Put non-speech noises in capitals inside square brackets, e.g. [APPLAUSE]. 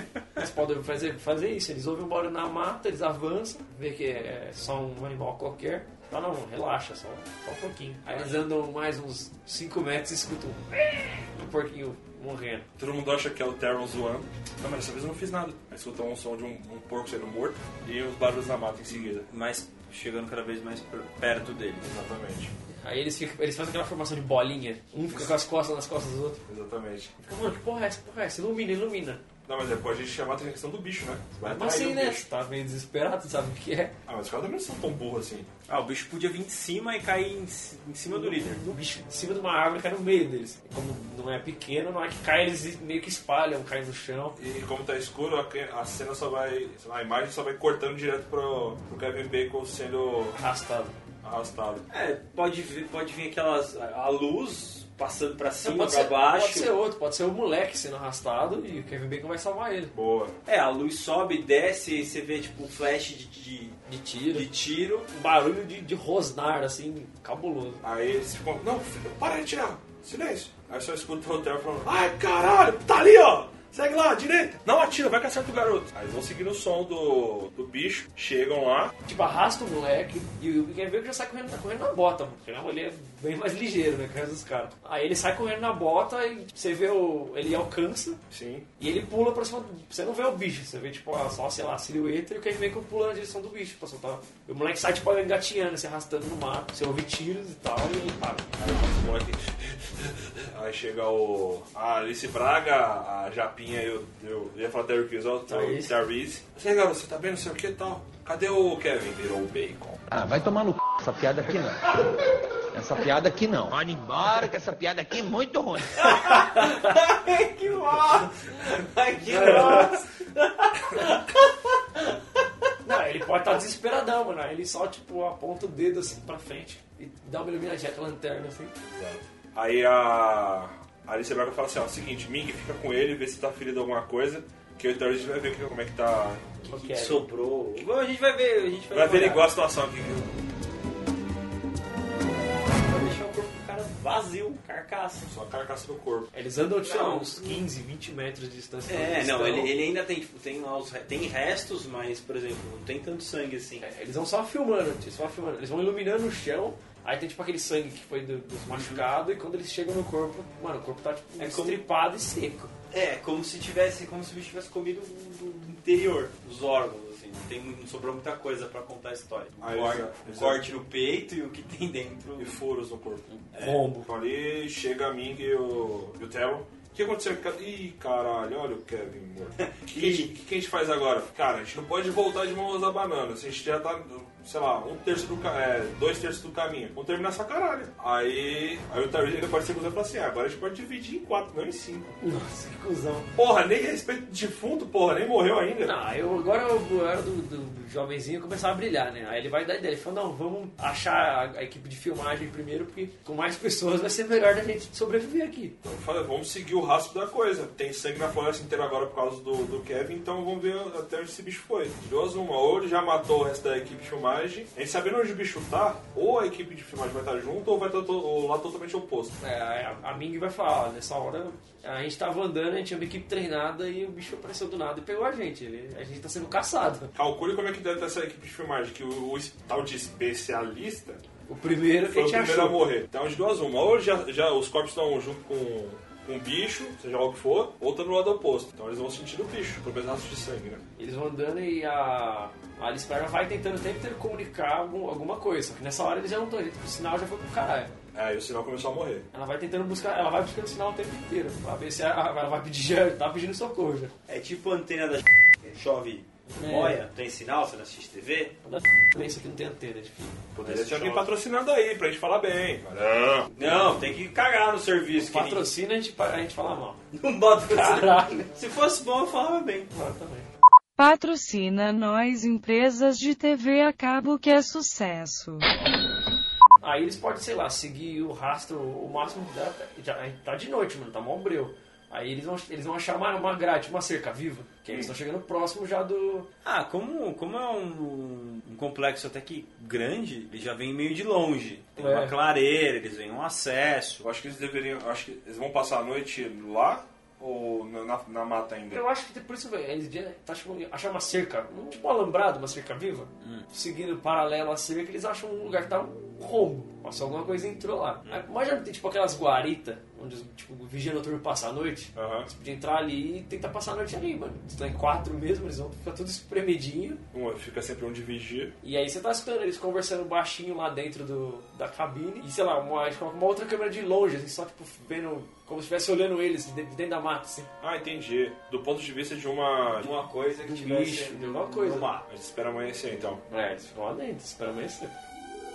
Eles podem fazer, fazer isso. Eles ouvem um barulho na mata, eles avançam, vê que é só um animal qualquer. Ah, não, relaxa, só, só um pouquinho. Aí eles andam mais uns 5 metros e escutam um um porquinho morrendo. Todo mundo acha que é o Terrell zoando. Não, mas dessa vez eu não fiz nada. Aí escutou um som de um, um porco sendo morto e os barulhos na mata em seguida. Mas chegando cada vez mais per- perto dele. Exatamente. Aí eles, ficam, eles fazem aquela formação de bolinha. Um fica com as costas nas costas dos outros. Exatamente. Fica, Mano, que porra é essa? Que porra é essa? Ilumina, ilumina. Não, mas depois a gente chama a atenção do bicho, né? Vai Mas atrair assim, o né? bicho. Tá meio desesperado, sabe o que é? Ah, mas os caras também não são tão burros assim. Ah, o bicho podia vir de cima e cair em, ci- em cima do líder. O bicho em cima de uma árvore cai no meio deles. E Como não é pequeno, na hora que cai, eles meio que espalham, caem no chão. E como tá escuro, a, a cena só vai. A imagem só vai cortando direto pro, pro Kevin Bacon sendo Arrastado. arrastado. É, pode vir, pode vir aquelas. a luz passando pra Não, cima, Então, pode, pra ser, baixo. pode ser outro, pode ser o moleque sendo arrastado e o Kevin Bacon vai salvar ele. Boa. É, a luz sobe, desce, e você vê tipo um flash de, de, De tiro. de tiro. Um barulho de, de rosnar, assim, cabuloso. Aí eles ficam. Não, filho, para de tirar! Silêncio! Aí só escuta o hotel falando: Ai caralho, tá ali ó! Segue lá, direita! Não atira, vai que acerta o garoto! Aí eles vão seguindo o som do, do bicho, chegam lá, Tipo, arrasta o moleque e o Kevin Bacon já sai correndo, tá correndo na bota, mano. Porque ele é bem mais ligeiro, né, que o resto dos caras. Aí ele sai correndo na bota e você vê o... ele alcança sim, e ele pula pra cima do... Você não vê o bicho, você vê, tipo, a- só, sei lá, a silhueta e o Kevin Bacon pula na direção do bicho pra soltar. E o moleque sai, tipo, engatinhando, se arrastando no mato. Você ouve tiros e tal e ele para. o moleque. Aí chega o. A Alice Braga, a Japinha e o. Eu ia falar Derrick Rizzo, o Tyrese. Tyrese. Você garoto, você tá bem, não sei o que e tal. Cadê o Kevin? Virou o bacon. Ah, vai tomar no c... essa piada aqui não. Essa piada aqui não. Pode ir embora que essa piada aqui é muito ruim. que massa! Ai, que massa! Não, ele pode estar desesperadão, mano. Aí Ele só, tipo, aponta o dedo assim pra frente e dá uma iluminadinha com a lanterna assim. Aí a. a Alice Braga fala assim: ó, seguinte, Ming, fica com ele, vê se tá ferido alguma coisa, que o Tyrese vai ver que- como é que tá Porque é- Sobrou. Bom, a gente vai ver, a gente vai Vai averiguar a situação aqui. Vai deixar o corpo do cara vazio, carcaça. Só a carcaça do corpo. Eles andam, tipo, Não. uns 15, 20 metros de distância. É, Eles não, estão- ele, ele ainda tem, tipo, tem lá os. re- Tem restos, mas, por exemplo, não tem tanto sangue assim. É, Eles vão só filmando, tio, só filmando. Eles vão iluminando o chão, aí tem, tipo, aquele sangue que foi do- dos machucados, e quando eles chegam no corpo, mano, o corpo tá, tipo, É como- estripado e seco. É, como se tivesse, como se o bicho tivesse comido do, do interior, os órgãos, assim. Não, tem, não sobrou muita coisa pra contar a história. O Aí, cor- exato, o exato. corte no peito e o que tem dentro. E furos no corpo. Combo. Então, Ali chega a Ming e o, e o Terrell. O que aconteceu? Ca- Ih, caralho, olha o Kevin morto. O que, que a gente- que a gente faz agora? Cara, a gente não pode voltar de mãos da banana. A gente já tá, sei lá, um terço do ca- é, dois terços do caminho. Vamos terminar essa caralho. Aí, aí o Terrell ainda pode ser usado e falar assim: ah, agora a gente pode dividir em quatro, não em cinco. Nossa, que cuzão. Porra, nem respeito defunto, porra, nem morreu ainda. Não, aí eu, agora eu, eu era do, do jovenzinho começava a brilhar, né? Aí ele vai dar ideia. Ele falou, não, vamos achar a, a equipe de filmagem primeiro, porque com mais pessoas vai ser melhor da gente sobreviver aqui. Então, eu falei, vamos seguir o rastro da coisa. Tem sangue na floresta inteira agora por causa do, do Kevin, então vamos ver até onde esse bicho foi. De duas uma, ou ele já matou o resto da equipe de filmagem, a gente sabendo onde o bicho tá, ou a equipe de filmagem vai estar junto, ou vai estar to- o lado totalmente oposto. É, aí a, a Ming vai falar, ó, nessa hora a gente tava andando, a gente tinha uma equipe treinada e o bicho apareceu do nada e pegou a gente. Ele- a gente tá sendo caçado. Calcule como é que deve estar essa equipe de filmagem, que o, o es- tal de especialista O primeiro que foi a o gente primeiro a achou. morrer. Então, de duas uma, ou já, já os corpos estão junto com, com o bicho, seja lá o que for, ou estão no lado oposto. Então eles vão sentir o bicho, por pedaço de sangue, né? Eles vão andando e a, a Alice Braga vai tentando o tempo inteiro comunicar algum- alguma coisa. Só que nessa hora eles já não estão, o sinal já foi pro caralho. É, Aí o sinal começou a morrer. Ela vai tentando buscar, ela vai buscando sinal o tempo inteiro. Pra ver se a- ela vai pedir, [LAUGHS] já tá pedindo socorro já. É tipo a antena da chove. É. Olha, tem sinal, você não assiste TV? Da pensa que não tem antena, tipo. Poderia um ter alguém patrocinando aí, pra gente falar bem. Não, Não, tem que cagar no serviço. um Patrocina a gente, pa- a gente fala mal. [LAUGHS] Não bota Caralho. Se fosse bom, eu falava bem. Patrocina nós empresas de TV a cabo que é sucesso. Aí eles podem, sei lá, seguir o rastro o máximo que dá. Já, tá de noite, mano, tá mó breu. Aí eles vão, eles vão achar uma, uma grade, uma cerca viva. Que eles estão chegando próximo já do. Ah, como, como é um, um complexo até que grande, ele já vem meio de longe. Tem É. uma clareira, eles vêm um acesso. Eu acho que eles deveriam. eu acho que eles vão passar a noite lá ou na, na- na mata ainda? Eu acho que por isso velho, eles de- tá, tipo, achar uma cerca, um- tipo um alambrado, uma cerca viva. Seguindo paralelo à cerca, eles acham um lugar que tá um rombo. Nossa, alguma coisa entrou lá. Aí, Mas já não tem tipo aquelas guaritas, onde tipo, o vigia noturno passa a noite. Você podia entrar ali e tentar passar a noite ali, mano. Você tá em quatro mesmo, eles vão ficar tudo espremidinho. Um, fica sempre um de vigia. E aí você tá escutando eles conversando baixinho lá dentro do, da cabine. E sei lá, uma, a gente coloca uma outra câmera de longe, assim, só tipo vendo, como se estivesse olhando eles de, de dentro da mata, assim. Ah, entendi. Do ponto de vista de uma. De uma coisa que tivesse- de alguma coisa. A gente espera amanhecer então. É, eles ficam lá dentro, esperam amanhecer.